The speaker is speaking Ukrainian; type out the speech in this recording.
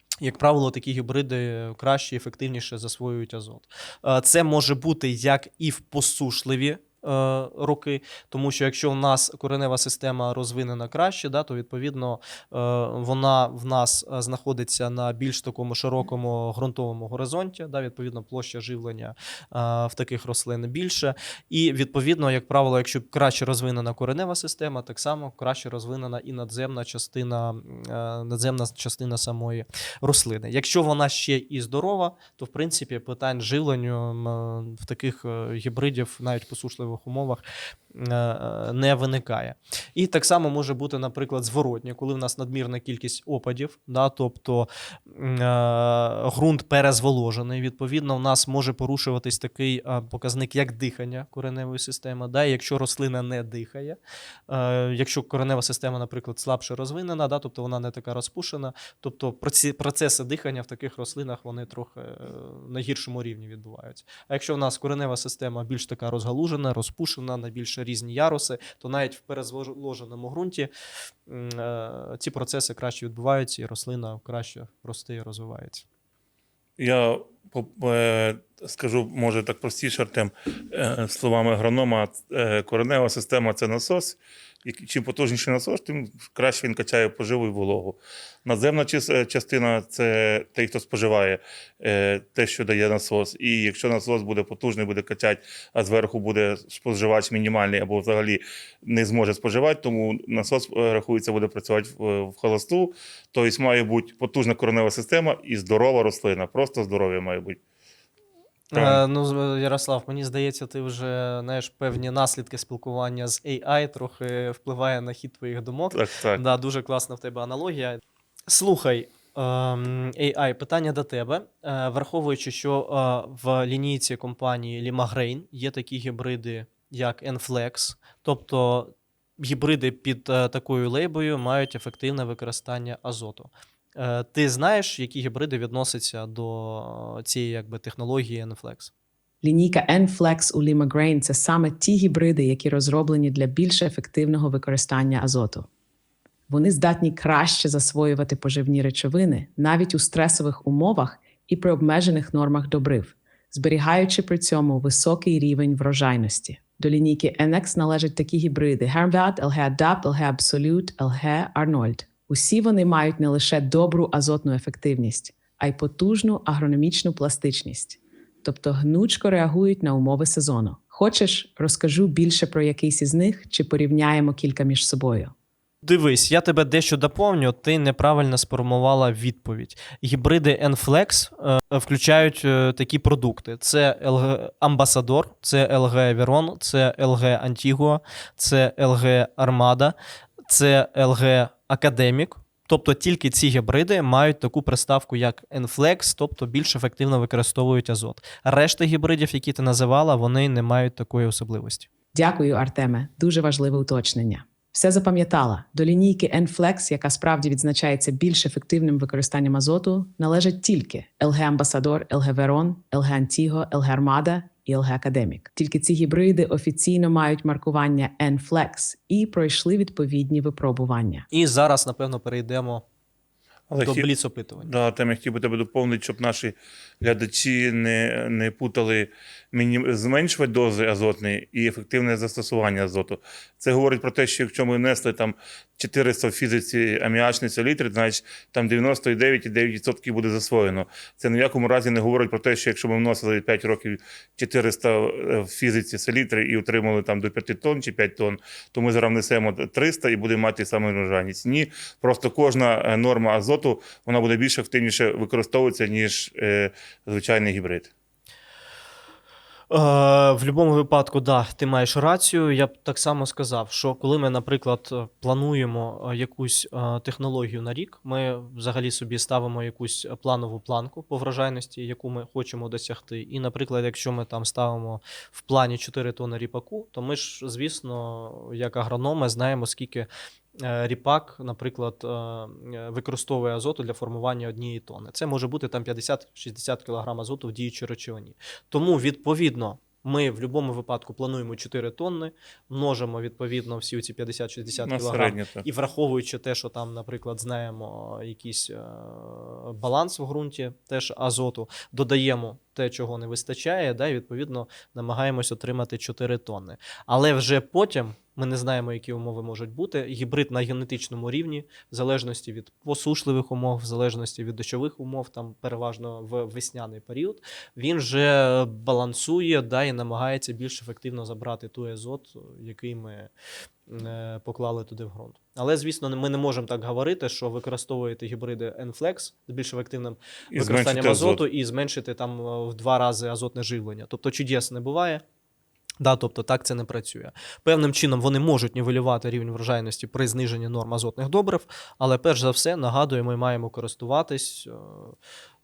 Як правило, такі гібриди краще і ефективніше засвоюють азот. Е, Це може бути як і в посушливі роки, тому що якщо в нас коренева система розвинена краще, да, то відповідно е, вона в нас е, знаходиться на більш такому широкому ґрунтовому горизонті. Да, відповідно, площа живлення е, в таких рослин більше. І відповідно, як правило, якщо краще розвинена коренева система, так само краще розвинена і надземна частина, е, надземна частина самої рослини. Якщо вона ще і здорова, то в принципі питань живленню е, в таких е, гібридів навіть в посушливих умовах е, е, не виникає. І так само може бути, наприклад, зворотнє, коли в нас надмірна кількість опадів, да, тобто е, ґрунт перезволожений. Відповідно, в нас може порушуватись такий показник, як дихання кореневої системи. Да, якщо рослина не дихає, якщо коренева система, наприклад, слабше розвинена, да, тобто вона не така розпушена, тобто процеси дихання в таких рослинах вони трохи на гіршому рівні відбуваються. А якщо в нас коренева система більш така розгалужена, розпушена, на більше різні яруси, то навіть в перезволоженому ґрунті е, ці процеси краще відбуваються, і рослина краще росте і розвивається. Я скажу, може так простіше, Артем, е, словами агронома, е, коренева система це насос. І чим потужніший насос, тим краще він качає поживу і вологу. Надземна е, частина це той, хто споживає е, те, що дає насос. І якщо насос буде потужний, буде качати, а зверху буде споживач мінімальний або взагалі не зможе споживати, тому насос е, рахується, буде працювати в, холосту. Тобто має бути потужна коренева система і здорова рослина. Просто здоров'я має бути. Е, ну, Ярослав, мені здається, ти вже знаєш певні наслідки спілкування з AI трохи впливає на хід твоїх думок. Так, так. Да, дуже класна в тебе аналогія. Слухай, ем, AI, питання до тебе. Е, Враховуючи, що е, в лінійці компанії Limagrain є такі гібриди, як Enflex, тобто гібриди під е, такою лейбою мають ефективне використання азоту. Е, Ти знаєш, які гібриди відносяться до цієї якби, технології Enflex? Лінійка N-Flex у Lima Grain – це саме ті гібриди, які розроблені для більш ефективного використання азоту. Вони здатні краще засвоювати поживні речовини навіть у стресових умовах і при обмежених нормах добрив, зберігаючи при цьому високий рівень врожайності. До лінійки NX належать такі гібриди Hermvat, LG Adapt, LG Absolute, LG Arnold. Усі вони мають не лише добру азотну ефективність, а й потужну агрономічну пластичність тобто гнучко реагують на умови сезону. Хочеш, розкажу більше про якийсь із них чи порівняємо кілька між собою. Дивись, я тебе дещо доповню. Ти неправильно сформувала відповідь. Гібриди Enflex е, включають е, такі продукти: це LG Ambassador, це LG Veron, це LG Antigua, це LG Armada, це LG Academic. Тобто тільки ці гібриди мають таку приставку, як Enflex, тобто більш ефективно використовують азот. Решта гібридів, які ти називала, вони не мають такої особливості. Дякую, Артеме. Дуже важливе уточнення. Все запам'ятала. До лінійки N-Flex, яка справді відзначається більш ефективним використанням азоту, належать тільки LG Ambassador, LG Veron, LG Antigo, LG Armada і LG Academic. Тільки ці гібриди офіційно мають маркування N-Flex і пройшли відповідні випробування. І зараз, напевно, перейдемо Але до хі- бліц опитування. Да, Артем, я хотів би тебе доповнити, щоб наші глядачі не, не путали міні... зменшувати дози азотної і ефективне застосування азоту. Це говорить про те, що якщо ми внесли там 400 в фізиці аміачний селітр, значить там 99,9% буде засвоєно. Це ні в якому разі не говорить про те, що якщо ми вносили 5 років 400 в фізиці селітри і отримали там до 5 тонн чи 5 тонн, то ми зараз внесемо 300 і будемо мати саме врожайність. Ні, просто кожна е, норма азоту вона буде більш ефективніше використовуватися, ніж е, звичайний гібрид. Е, в будь-якому випадку, да, ти маєш рацію. Я б так само сказав, що коли ми, наприклад, плануємо е, якусь е, технологію на рік, ми взагалі собі ставимо якусь планову планку по врожайності, яку ми хочемо досягти. І, наприклад, якщо ми там ставимо в плані 4 тонни ріпаку, то ми ж, звісно, як агрономи, знаємо, скільки. Е, Ріпак, наприклад, е, використовує азоту для формування однієї тонни. Це може бути там 50-60 кг азоту в діючій речовині. Тому, відповідно, ми в будь-якому випадку плануємо 4 тонни, множимо відповідно всі ці 50-60 На кг. І враховуючи те, що там, наприклад, знаємо якийсь е, баланс в ґрунті, теж азоту, додаємо те, чого не вистачає, да, і відповідно намагаємось отримати 4 тонни. Але вже потім ми не знаємо, які умови можуть бути. Гібрид на генетичному рівні, в залежності від посушливих умов, в залежності від дощових умов, там переважно в весняний період, він вже балансує да, і намагається більш ефективно забрати той азот, який ми е, поклали туди в ґрунт. Але, звісно, ми не можемо так говорити, що використовуєте гібриди Enflex з більш ефективним І використанням зменшити азот. азоту і зменшити там е, в два рази азотне живлення. Тобто чудес не буває. Да, тобто так це не працює. Певним чином вони можуть нівелювати рівень врожайності при зниженні норм азотних добрив, але перш за все, нагадую, ми маємо користуватись е,